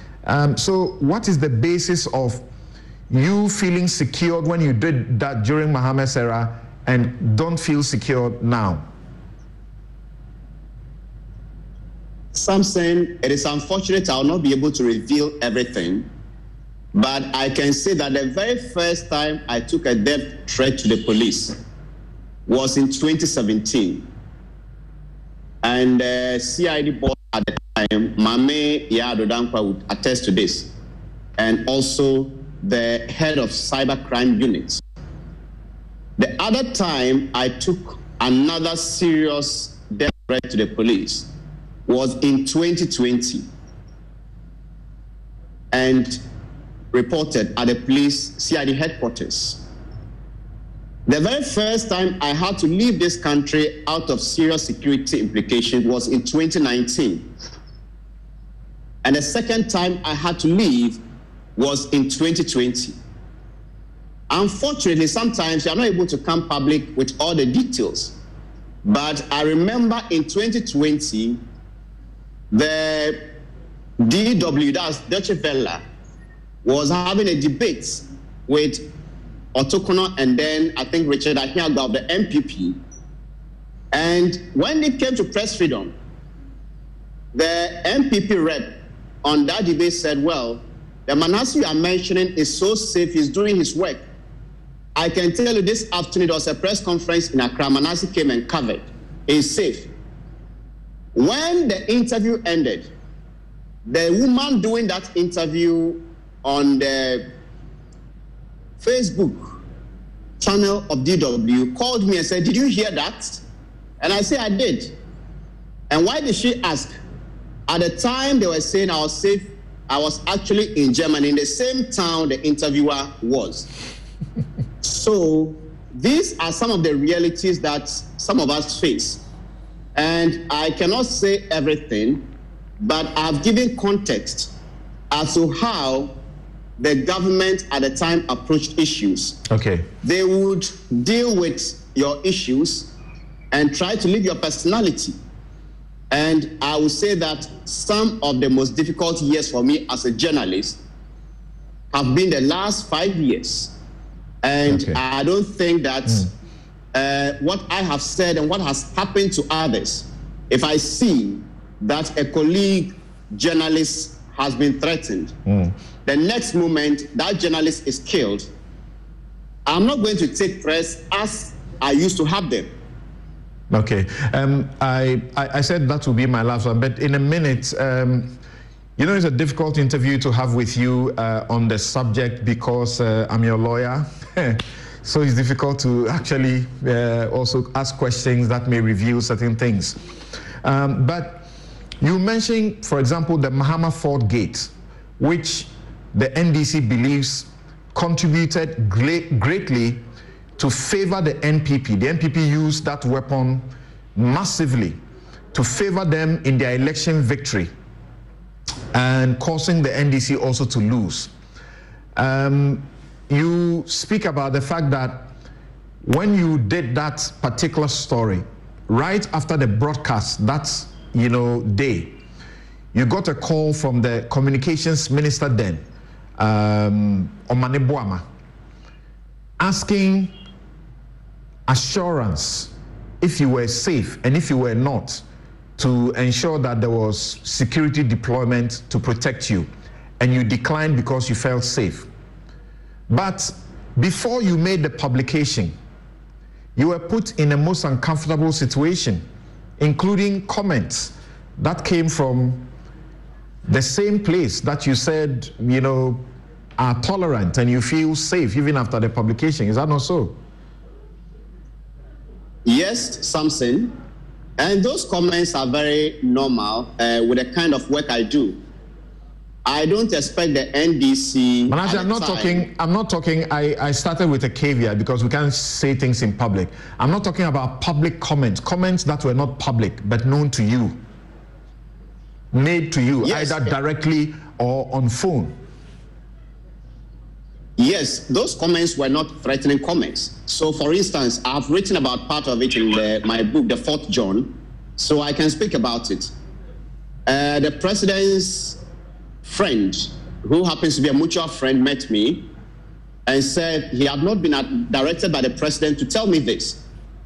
Um, so, what is the basis of you feeling secured when you did that during Mahama's era and don't feel secure now? Samson, it is unfortunate I will not be able to reveal everything, but I can say that the very first time I took a death threat to the police was in 2017. And uh, CID boss at the time, Mame Yado Danquah, would attest to this. And also the head of cybercrime units. The other time I took another serious death threat to the police was in 2020 and reported at the police CID headquarters. The very first time I had to leave this country out of serious security implications was in 2019. And the second time I had to leave was in 2020. Unfortunately, sometimes you are not able to come public with all the details. But I remember in 2020, the DW, that's Deutsche was having a debate with Otokunor and then I think Richard Ahiagbah of the NPP. And when it came to press freedom, the NPP rep on that debate said, well, the Manasseh you are mentioning is so safe, he's doing his work. I can tell you this afternoon there was a press conference in Accra. Manasseh came and covered. He's safe. When the interview ended, the woman doing that interview on the Facebook channel of DW called me and said, Did you hear that? And I said, I did. And why did she ask? At the time they were saying I was safe I was actually in Germany, in the same town the interviewer was. so these are some of the realities that some of us face. And I cannot say everything, but I've given context as to how the government at the time approached issues. Okay. They would deal with your issues and try to live your personality. And I would say that some of the most difficult years for me as a journalist have been the last five years. And okay. I don't think that mm. uh, what I have said and what has happened to others, if I see that a colleague journalist has been threatened, mm. the next moment that journalist is killed, I'm not going to take press as I used to have them. Okay. Um, I, I, said that will be my last one, but in a minute, um, you know, it's a difficult interview to have with you uh, on the subject because uh, I'm your lawyer. so it's difficult to actually uh, also ask questions that may reveal certain things. Um, but you mentioned, for example, the Mahama Ford Gate, which the NDC believes contributed greatly to favor the NPP. The NPP used that weapon massively to favor them in their election victory and causing the NDC also to lose. Um, you speak about the fact that when you did that particular story, right after the broadcast, that you know day, you got a call from the communications minister then, um, Omane Boamah, asking assurance if you were safe and if you were not to ensure that there was security deployment to protect you and you declined because you felt safe. But before you made the publication, you were put in a most uncomfortable situation, including comments that came from the same place that you said, you know, are tolerant and you feel safe even after the publication. Is that not so? Yes, something. And those comments are very normal uh, with the kind of work I do. I don't expect the NDC. Manasseh, I'm not time. talking. I'm not talking. I, I started with a caveat because we can't say things in public. I'm not talking about public comments, comments that were not public but known to you, made to you yes. either directly or on phone. Yes, those comments were not threatening comments. So, for instance, I've written about part of it in the, my book, The Fourth John, so I can speak about it. Uh, the president's friend, who happens to be a mutual friend, met me and said he had not been directed by the president to tell me this,